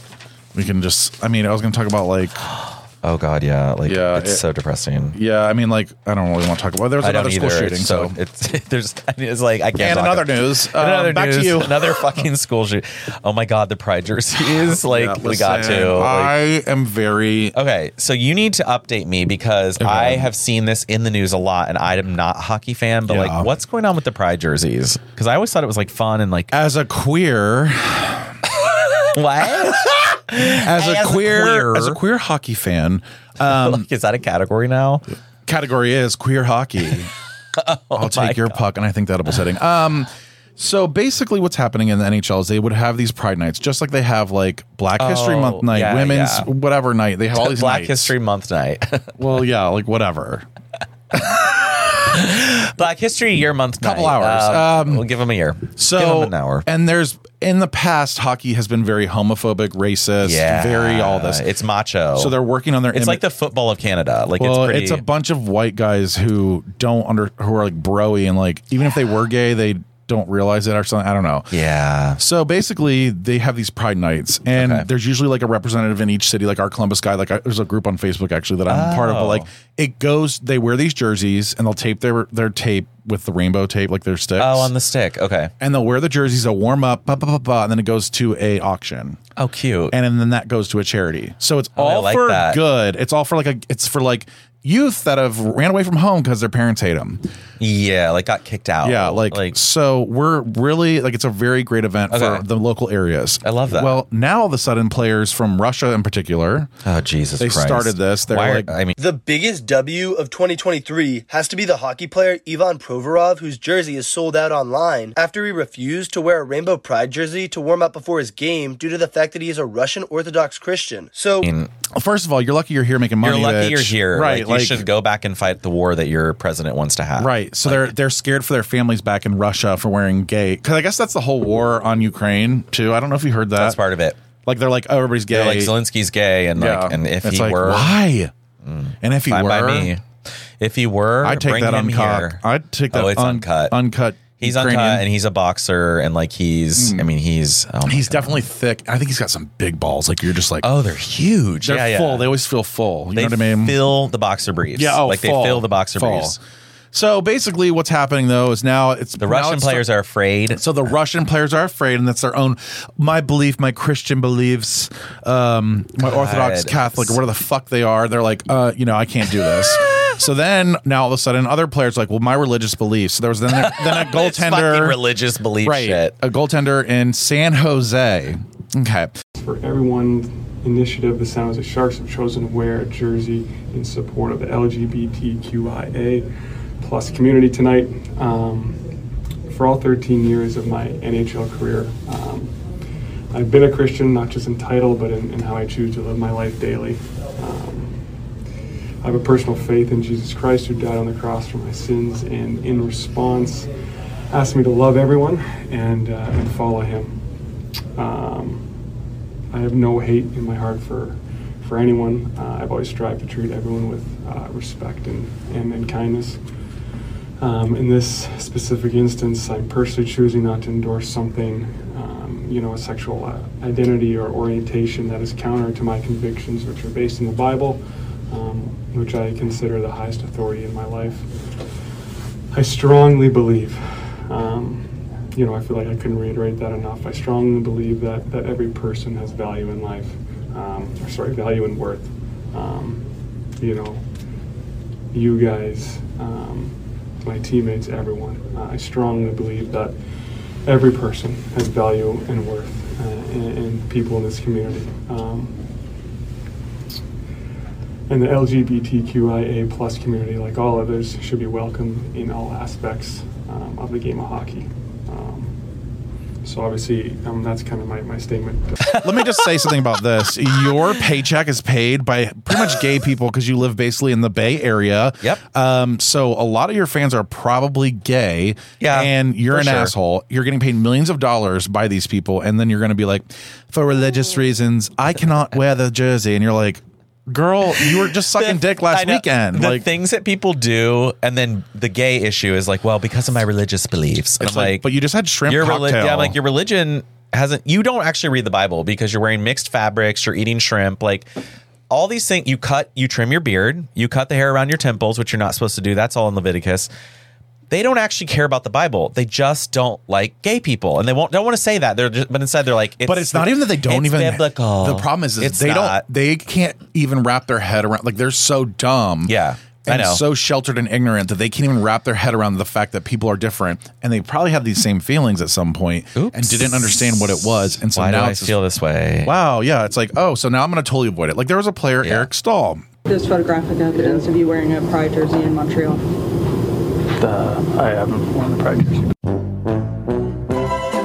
We can just. I mean, I was gonna talk about like. Oh God, yeah, like Yeah, it's it- so depressing. Yeah, I mean, like I don't really want to talk about. There was I don't another either. school shooting, it's so. so, it's there's I mean, it's like I can't. and talk another about- news. Um, Another back news, to you. Another fucking school shoot. Oh my God, the pride jerseys. Like Yeah, we got listen, to. Like, I am very. Okay, so you need to update me because I have seen this in the news a lot, and I am not a hockey fan. But Yeah. like, what's going on with the pride jerseys? Because I always thought it was like fun and like As a queer, what? as a As a queer, queer. as a queer hockey fan, um, like, is that a category now? category is queer hockey. Oh I'll take your puck, and I think that'll be setting. Um, so basically, what's happening in the NHL is they would have these Pride nights, just like they have like Black History Oh, Month night, yeah, Women's yeah. whatever night. They have all these Black nights. History Month night, Well, yeah, like whatever. Black History Year Month night. Couple hours. Um, we'll give them a year. So give them an hour. And there's in the past, hockey has been very homophobic, racist, Yeah, very all this. It's macho. so they're working on their. It's image- like the football of Canada. Like Well, it's pretty. it's a bunch of white guys who don't under who are like broy and like even if they were gay, they don't realize it or something. I don't know. yeah. So basically, they have these pride nights, and Okay. there's usually like a representative in each city. Like our Columbus guy, like I, there's a group on Facebook actually that I'm part of. But Oh. like it goes, they wear these jerseys, and they'll tape their their tape with the rainbow tape, like their sticks. Oh, on the stick. Okay. and they'll wear the jerseys, they'll warm up, ba ba ba ba, and then it goes to a auction, Oh, cute. and, then that goes to a charity. So it's Oh, I all like for that. good. It's all for like a. It's for like youth that have ran away from home because their parents hate them. yeah, like got kicked out. Yeah, like, like so we're really like it's a very great event Okay. for the local areas. I love that. Well, now all of a sudden players from Russia in particular, oh Jesus. they Christ. started this. They're Why are- like I mean, The biggest W of 2023 has to be the hockey player Ivan Provorov, whose jersey is sold out online after he refused to wear a rainbow pride jersey to warm up before his game due to the fact that he is a Russian Orthodox Christian. So, first of all, you're lucky you're here making money. You're lucky bitch. you're here. Right. Right. you should go back and fight the war that your president wants to have. Right, so they're they're scared for their families back in Russia for wearing gay. Because I guess that's the whole war on Ukraine too. I don't know if you heard that. That's part of it. Like they're like, oh, everybody's gay. They're like Zelensky's gay and Yeah. like and if It's he like, were Mm. why? And if he fine were, by me. If he were, I'd take bring that him uncut. here. I'd take that Oh, it's un- uncut. Uncut. he's Ukrainian. Hmm. uncut and he's a boxer and like he's I mean he's oh my He's God. definitely thick. I think he's got some big balls. Like you're just like Oh, they're huge. they're yeah, yeah. full. They always feel full. You They know what I mean? fill the boxer briefs. yeah. Oh, like full. they fill the boxer Full. briefs. So basically, what's happening though is now it's The Russian players are afraid. So the Russian players are afraid, and that's their own. My belief, my Christian beliefs, um, my Orthodox God. Catholic, or whatever the fuck they are. They're like, uh, you know, I can't do this. so then, now all of a sudden, other players are like, well, my religious beliefs. So there was then, then a It's fucking goaltender, religious belief right? shit. A goaltender in San Jose. Okay, For everyone initiative, the San Jose Sharks have chosen to wear a jersey in support of the LGBTQIA plus community tonight. Um, for all 13 years of my NHL career, um, I've been a Christian, not just in title, but in, in how I choose to live my life daily. Um, I have a personal faith in Jesus Christ who died on the cross for my sins, and in response, asked me to love everyone and, uh, and follow him. Um, I have no hate in my heart for for anyone. Uh, I've always strived to treat everyone with uh, respect and, and, and kindness. Um, in this specific instance, I'm personally choosing not to endorse something, um, you know, a sexual uh, identity or orientation that is counter to my convictions, which are based in the Bible, um, which I consider the highest authority in my life. I strongly believe, um, you know, I feel like I couldn't reiterate that enough. I strongly believe that, that every person has value in life, um, or sorry, value and worth. Um, you know, you guys, um, my teammates, everyone. Uh, I strongly believe that every person has value and worth, uh, and, and people in this community. Um, and the LGBTQIA plus community, like all others, should be welcome in all aspects um, of the game of hockey. Um, so obviously, um, that's kind of my, my statement. let me just say something about this. Your paycheck is paid by pretty much gay people because you live basically in the Bay Area. Yep. Um, so a lot of your fans are probably gay. Yeah, And you're for an sure. asshole. You're getting paid millions of dollars by these people, and then you're going to be like, for religious reasons, I cannot wear the jersey, and you're like. girl, you were just sucking dick I last know. weekend. The like, things that people do, and then the gay issue is like, well, because of my religious beliefs. And it's I'm like, like, but you just had shrimp your reli- cocktail. yeah, I'm like your religion hasn't. You don't actually read the Bible because you're wearing mixed fabrics, you're eating shrimp, like all these things. You cut, you trim your beard, you cut the hair around your temples, which you're not supposed to do. That's all in Leviticus. They don't actually care about the Bible. They just don't like gay people, and they won't don't want to say that. They're just, but instead they're like, but it's not even that they don't it's even biblical. The problem is, is It's they not. don't they can't even wrap their head around like they're so dumb. Yeah, I And know. so sheltered and ignorant that they can't even wrap their head around the fact that people are different and they probably have these same feelings at some point and Oops. didn't understand what it was. And so Why do now I it's this- feel this way? wow, yeah. It's like, oh, so now I'm gonna totally avoid it. Like there was a player, Yeah. Eric Stahl. There's photographic evidence of you wearing a pride jersey in Montreal. I haven't worn the pride jersey.